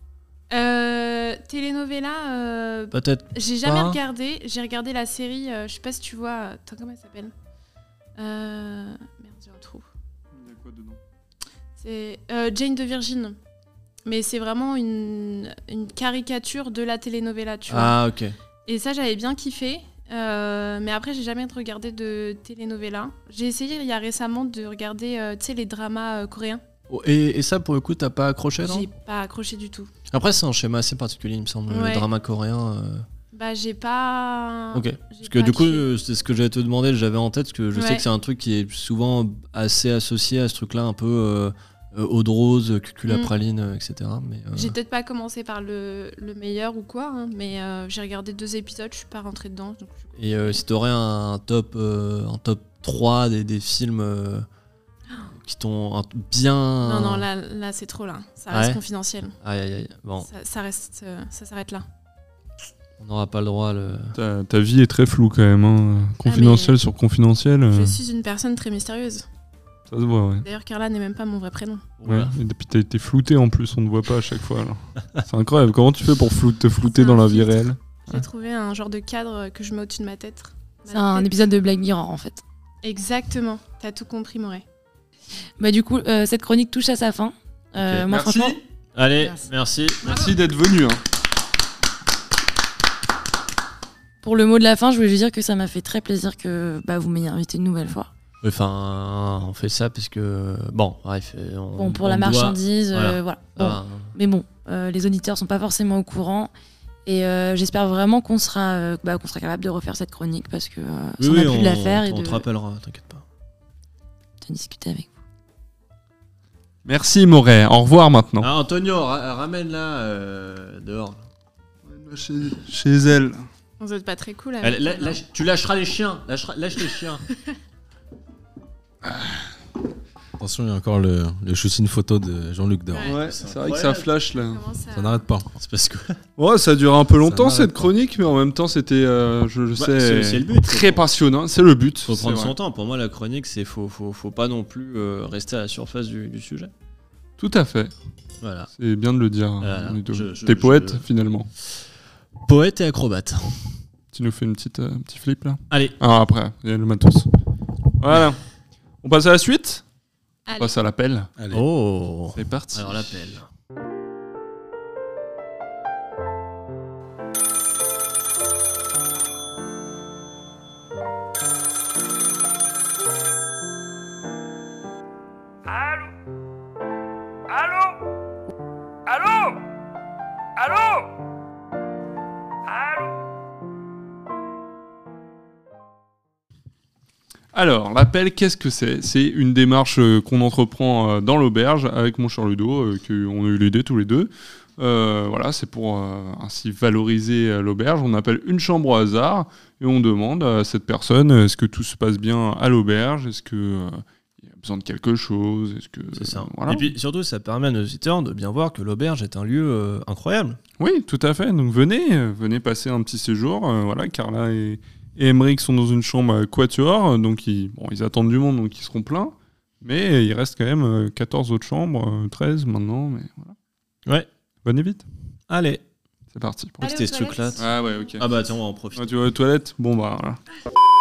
euh, telenovela euh, Peut-être. j'ai jamais pas. regardé j'ai regardé la série euh, je sais pas si tu vois attends, comment elle s'appelle Euh, merde j'ai un trou Il y a quoi dedans c'est euh, Jane de Virgin mais c'est vraiment une, une caricature de la telenovela tu vois Ah, ok. Et ça, j'avais bien kiffé. Euh, mais après, j'ai jamais regardé de telenovela. J'ai essayé il y a récemment de regarder, euh, tu sais, les dramas euh, coréens. Oh, Et, et ça, pour le coup, t'as pas accroché, non J'ai pas accroché du tout. Après, c'est un schéma assez particulier, il me semble, le Ouais. drama coréen. euh. Bah, j'ai pas. Ok. j'ai Parce que pas du coup, kiffé. euh, c'est ce que j'allais te demander, j'avais en tête, parce que je sais Ouais. que c'est un truc qui est souvent assez associé à ce truc-là, un peu euh, euh, eau de rose, cucul à Mm. praline, euh, etc. Mais, euh, J'ai peut-être pas commencé par le, le meilleur ou quoi, hein, mais euh, j'ai regardé deux épisodes, je suis pas rentrée dedans. donc je- Et euh, si t'aurais un top, euh, un top 3 des, des films euh, qui t'ont un- bien. Non, non, là, là c'est trop là. Ça Ouais. reste confidentiel. Aïe, aïe, aïe. Bon, Ça, ça reste, euh, ça s'arrête là. on n'aura pas le droit. Le... Ta, ta vie est très floue quand même. hein. Ah, Confidentiel sur confidentiel. euh, Hum. Je suis une personne très mystérieuse. Ça se voit, ouais. D'ailleurs, Carla n'est même pas mon vrai prénom. ouais. Et puis t'as été flouté en plus, on ne voit pas à chaque fois. alors. C'est incroyable. Comment tu fais pour flou- te flouter Ah, C'est dans un la vie filtre. réelle J'ai trouvé un genre de cadre que je mets au-dessus de ma tête. C'est un épisode de Black Mirror en fait. Exactement, t'as tout compris, Moret. Bah du coup, euh, cette chronique touche à sa fin. Euh, moi, franchement, Allez, Merci. merci. Merci d'être venu. hein. pour le mot de la fin, je voulais juste dire que ça m'a fait très plaisir que bah, vous m'ayez invité une nouvelle fois. Enfin, on fait ça parce que. Bon, bref. euh, On, Bon, pour la on doit- marchandise, voilà. euh, voilà. Bon. Ah, Mais bon, euh, les auditeurs sont pas forcément au courant. Et euh, j'espère vraiment qu'on sera, euh, bah, qu'on sera capable de refaire cette chronique parce que euh, oui, ça m'a oui, plu on, de la faire et on de, te rappellera, t'inquiète pas. de discuter avec vous. Merci Moret. Au revoir maintenant. Ah, Antonio, ra- ramène là euh, dehors. Ah, Chez, chez elle. Vous êtes pas très cool avec Allez, la- lâche- tu lâcheras les chiens. lâchera- lâche les chiens. Attention, il y a encore le, le shooting photo de Jean-Luc dehors. Ouais. Ouais, c'est vrai que ça flash là. Comment ça- Ça n'arrête pas. C'est parce que. Ouais, ça dure un peu longtemps m'arrête cette pas. chronique, mais en même temps, c'était, euh, je, je Bah, sais, c'est- c'est le but, très faut- passionnant. C'est le but. Faut c'est prendre vrai. son temps. Pour moi, la chronique, c'est faut, faut, faut pas non plus euh, rester à la surface du, du sujet. Tout à fait. Voilà. C'est bien de le dire. Voilà, on est deux. je- je- T'es poète je- finalement. Poète et acrobate. Tu nous fais une petite, euh, un petit flip là. Allez. Ah après, il y a le matos. Voilà. On passe à la suite. Allez. On passe à l'appel. Allez. Oh. C'est parti. Alors l'appel. Alors, l'appel, qu'est-ce que c'est C'est une démarche euh, qu'on entreprend euh, dans l'auberge avec mon cher Ludo, euh, qu'on a eu l'idée tous les deux. Euh, voilà, c'est pour euh, ainsi valoriser euh, l'auberge. On appelle une chambre au hasard et on demande à cette personne euh, est-ce que tout se passe bien à l'auberge Est-ce que euh, il y a besoin de quelque chose Est-ce que euh, C'est ça. Voilà. Et puis surtout, ça permet à nos auditeurs de bien voir que l'auberge est un lieu euh, incroyable. Oui, tout à fait. Donc venez, euh, venez passer un petit séjour. euh, voilà, Carla et, et Emeric sont dans une chambre à Quatuor, euh, donc ils, bon, ils attendent du monde, donc ils seront pleins. Mais il reste quand même euh, 14 autres chambres, euh, 13 maintenant, mais voilà. Ouais. Venez vite, Allez. c'est parti. Allez aux C'était ce toilettes. truc-là. Ah ouais, ok. Ah bah tiens, on va en profiter. tu vas aux toilettes Bon bah voilà.